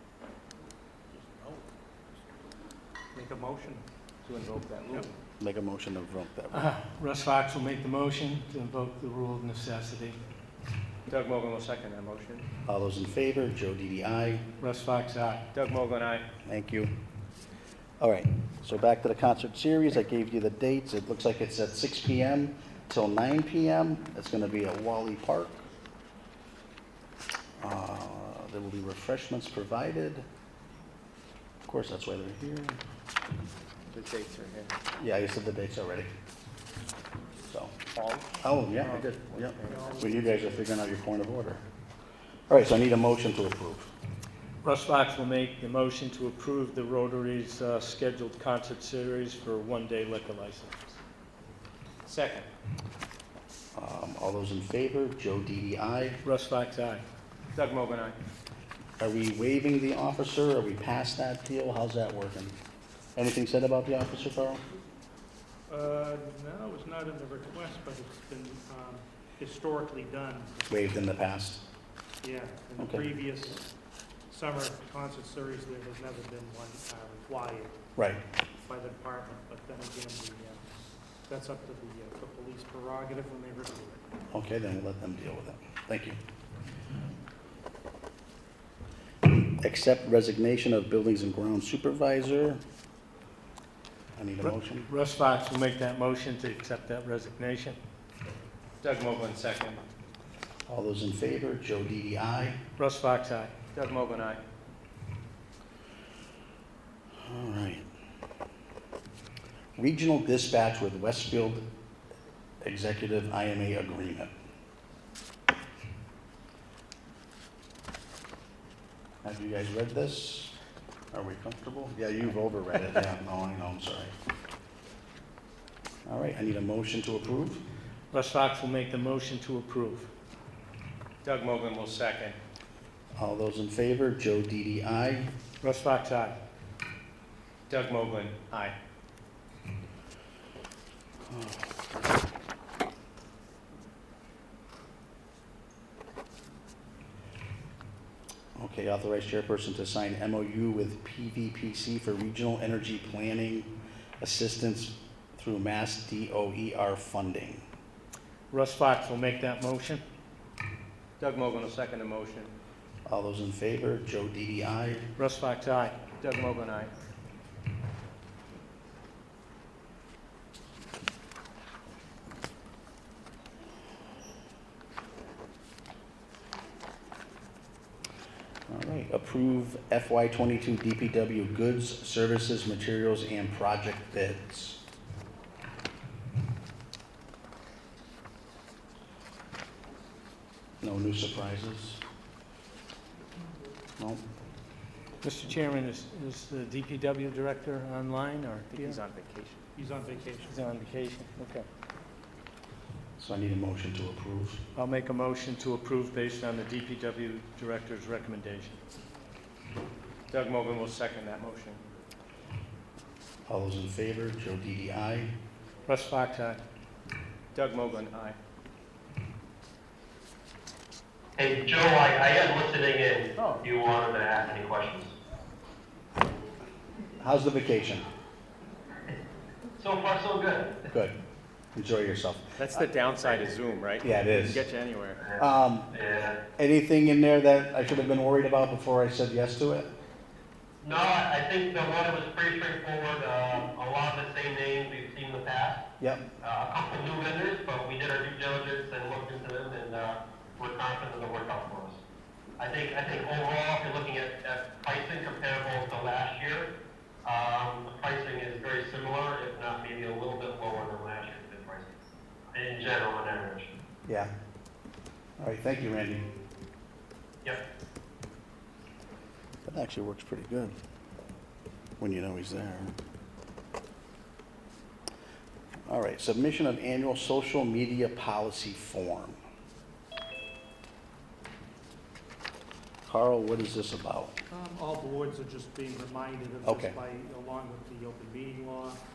Make a motion to invoke that rule. Make a motion to vote that. Uh, Russ Fox will make the motion to invoke the rule of necessity. Doug Mogul will second that motion. All those in favor, Joe DDI. Russ Fox, aye. Doug Mogul and I. Thank you. All right, so back to the concert series. I gave you the dates. It looks like it's at six PM till nine PM. It's gonna be at Wally Park. Uh, There will be refreshments provided. Of course, that's why they're here. The dates are here. Yeah, you said the dates already. So, Paul? oh, yeah, I did, yeah. Well, you guys are figuring out your point of order. All right, so I need a motion to approve. Russ Fox will make the motion to approve the Rotary's uh, scheduled concert series for one-day liquor license. Second. Um, All those in favor, Joe DDI. Russ Fox, aye. Doug Mogul and I. Are we waiving the officer? Are we past that deal? How's that working? Anything said about the officer, Carl? Uh, No, it's not in the request, but it's been um, historically done, Waived in the past. yeah. In the Okay. previous summer concert series, there has never been one uh, required Right. by the department, but then again, the, uh, that's up to the, uh, the police prerogative when they review it. Okay, then we'll let them deal with it. Thank you. Accept resignation of Buildings and Ground Supervisor. I need a motion. Russ Fox will make that motion to accept that resignation. Doug Mogul and second. All those in favor, Joe DDI. Russ Fox, aye. Doug Mogul and I. All right. Regional dispatch with Westfield Executive IMA Agreement. Have you guys read this? Are we comfortable? Yeah, you've overread it. Yeah, no, I know, I'm sorry. All right, I need a motion to approve. Russ Fox will make the motion to approve. Doug Mogul will second. All those in favor, Joe DDI. Russ Fox, aye. Doug Mogul, aye. Okay, authorized chairperson to sign MOU with PVPC for regional energy planning assistance through Mass DOER funding. Russ Fox will make that motion. Doug Mogul will second the motion. All those in favor, Joe E DDI. Russ Fox, aye. Doug Mogul and I. All right, approve FY twenty-two DPW goods, services, materials, and project bids. No new surprises? No? Mr. Chairman, is, is the DPW director online or? I think he's on vacation. He's on vacation. He's on vacation, okay. So I need a motion to approve. I'll make a motion to approve based on the DPW director's recommendation. Doug Mogul will second that motion. All those in favor, Joe DDI. Russ Fox, aye. Doug Mogul and I. Hey, Joe, I, I am listening in. Oh. Do you want to ask any questions? How's the vacation? So far, so good. Good. Enjoy yourself. That's the downside of Zoom, right? Yeah, it Doesn't is. get you anywhere. Um, Yeah. anything in there that I should have been worried about before I said yes to it? No, I I think the one was pretty straightforward. Uh, a lot of the same names we've seen in the past. Yep. Uh, a couple new vendors, but we did our due diligence and looked into them, and uh, we're confident they'll work out for us. I think I think overall, if you're looking at, at pricing comparable to last year, um, the pricing is very similar, if not maybe a little bit lower than last year's bid pricing in general, on average. Yeah. All right, thank you, Randy. Yep. That actually works pretty good, when you know he's there. All right, submission of annual social media policy form. Carl, what is this about? Um, All boards are just being reminded of Okay. this by, along with the open meeting law.